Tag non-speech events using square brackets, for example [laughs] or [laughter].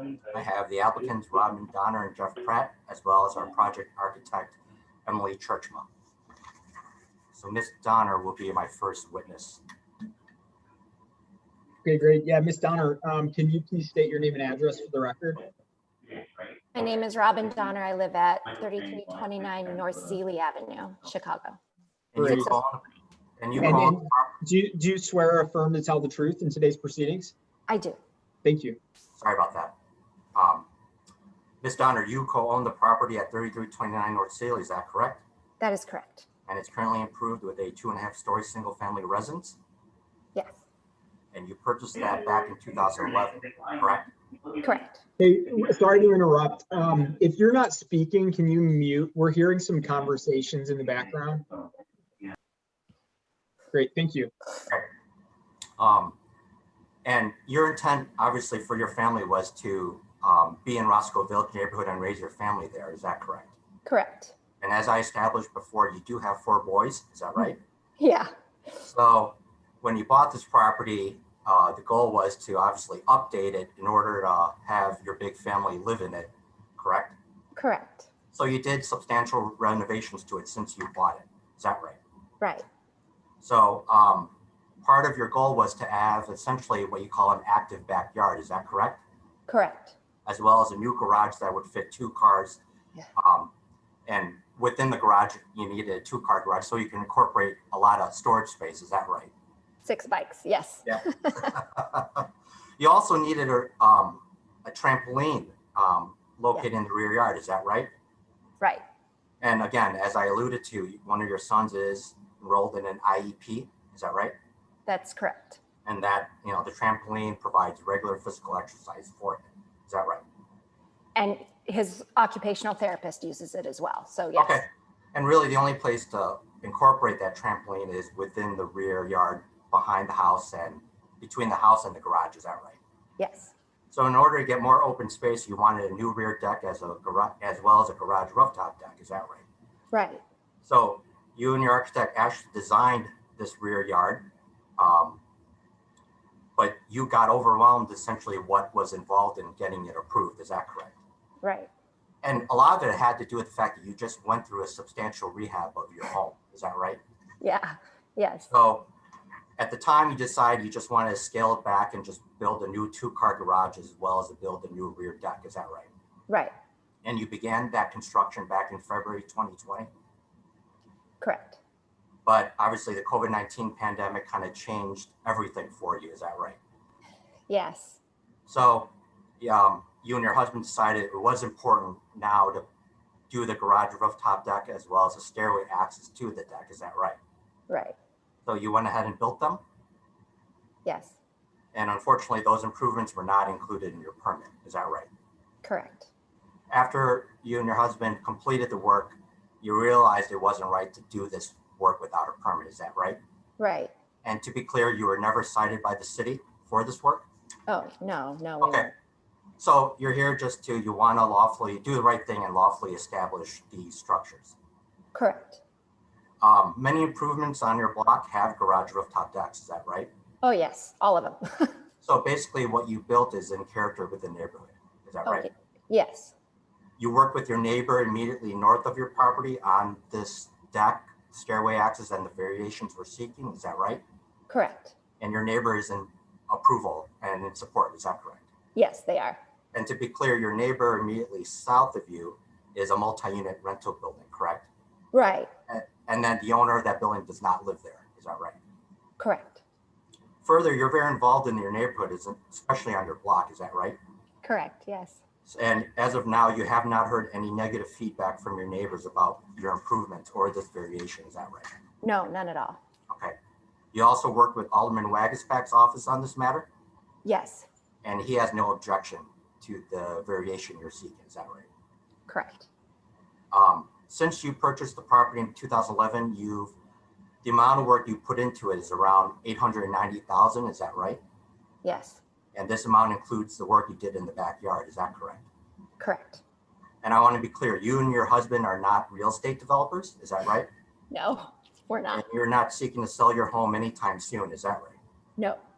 I have the applicants Robin Donner and Jeff Pratt, as well as our project architect Emily Churchma. So Ms. Donner will be my first witness. Okay, great. Yeah, Ms. Donner, um, can you please state your name and address for the record? My name is Robin Donner. I live at 3329 North Sealy Avenue, Chicago. And you Great. call, and you And call, Do you, do you swear or affirm to tell the truth in today's proceedings? I do. Thank you. sorry about that. Um, Ms. Donner, you co-own the property at 3329 North Saley, is that correct? That is correct. And it's currently improved with a two and a half story single family residence? Yes, And you purchased that back in 2011, correct? correct. Hey, sorry to interrupt. Um, if you're not speaking, can you mute? We're hearing some conversations in the background. Great, thank you. Um, And your intent, obviously, for your family was to um, be in Roscoe Village neighborhood and raise your family there, is that correct? Correct. And as I established before, you do have four boys, is that right? Yeah, So when you bought this property, uh, the goal was to obviously update it in order to have your big family live in it, correct? correct. So you did substantial renovations to it since you bought it, is that right? Right. So um, part of your goal was to have essentially what you call an active backyard, is that correct? Correct. As well as a new garage that would fit two cars. Yeah. Um, And within the garage, you needed a two-car garage, so you can incorporate a lot of storage space, is that right? [laughs] Six bikes. Yes. You also needed a um, a trampoline um, located in the rear yard, is that right? Right. And again, as I alluded to, one of your sons is enrolled in an IEP, is that right? That's correct. and that you know the trampoline provides regular physical exercise for him. Is that right? And his occupational therapist uses it as well. So yes. Okay. And really, the only place to incorporate that trampoline is within the rear yard, behind the house, and between the house and the garage. Is that right? Yes. So, in order to get more open space, you wanted a new rear deck as a garage, as well as a garage rooftop deck. Is that right? Right. So you and your architect actually designed this rear yard. um, But you got overwhelmed essentially what was involved in getting it approved, is that correct? Right. And a lot of it had to do with the fact that you just went through a substantial rehab of your home, is that right? Yeah. Yes. So at the time, you decided you just wanted to scale it back and just build a new two-car garage as well as to build a new rear deck, is that right? Right. And you began that construction back in February 2020? Correct. but obviously the COVID 19 pandemic kind of changed everything for you. Is that right? Yes. So, yeah, um, you and your husband decided it was important now to do the garage rooftop deck as well as a stairway access to the deck. Is that right? Right. So, you went ahead and built them. Yes. And unfortunately, those improvements were not included in your permit. Is that right? Correct. After you and your husband completed the work, you realized it wasn't right to do this work without a permit. Is that right? Right. And to be clear, you were never cited by the city for this work? Oh, no, no. we Okay. won't. So you're here just to, you want to lawfully do the right thing and lawfully establish these structures. Correct. Um, many improvements on your block have garage rooftop decks, is that right? Oh, yes, all of them. [laughs] So basically what you built is in character with the neighborhood, is that right? Okay. Yes, You work with your neighbor immediately north of your property on this deck, stairway access and the variations we're seeking, is that right? correct. And your neighbor is in approval and in support, is that correct? Yes, they are. And to be clear, your neighbor immediately south of you is a multi-unit rental building, correct? Right, and then the owner of that building does not live there. Is that right? correct, Further, you're very involved in your neighborhood, isn't- especially on your block. Is that right? correct. Yes, And as of now, you have not heard any negative feedback from your neighbors about your improvements or this variation. Is that right? no, none at all. Okay. You also worked with Alderman Wagisback's office on this matter, Yes, and he has no objection to the variation you're seeking. Is that right? correct. Um, since you purchased the property in 2011, you've the amount of work you put into it is around 890,000. Is that right? Yes, And this amount includes the work you did in the backyard, is that correct? correct. And I want to be clear, you and your husband are not real estate developers, is that right? No, we're And not. you're not seeking to sell your home anytime soon, is that right? No.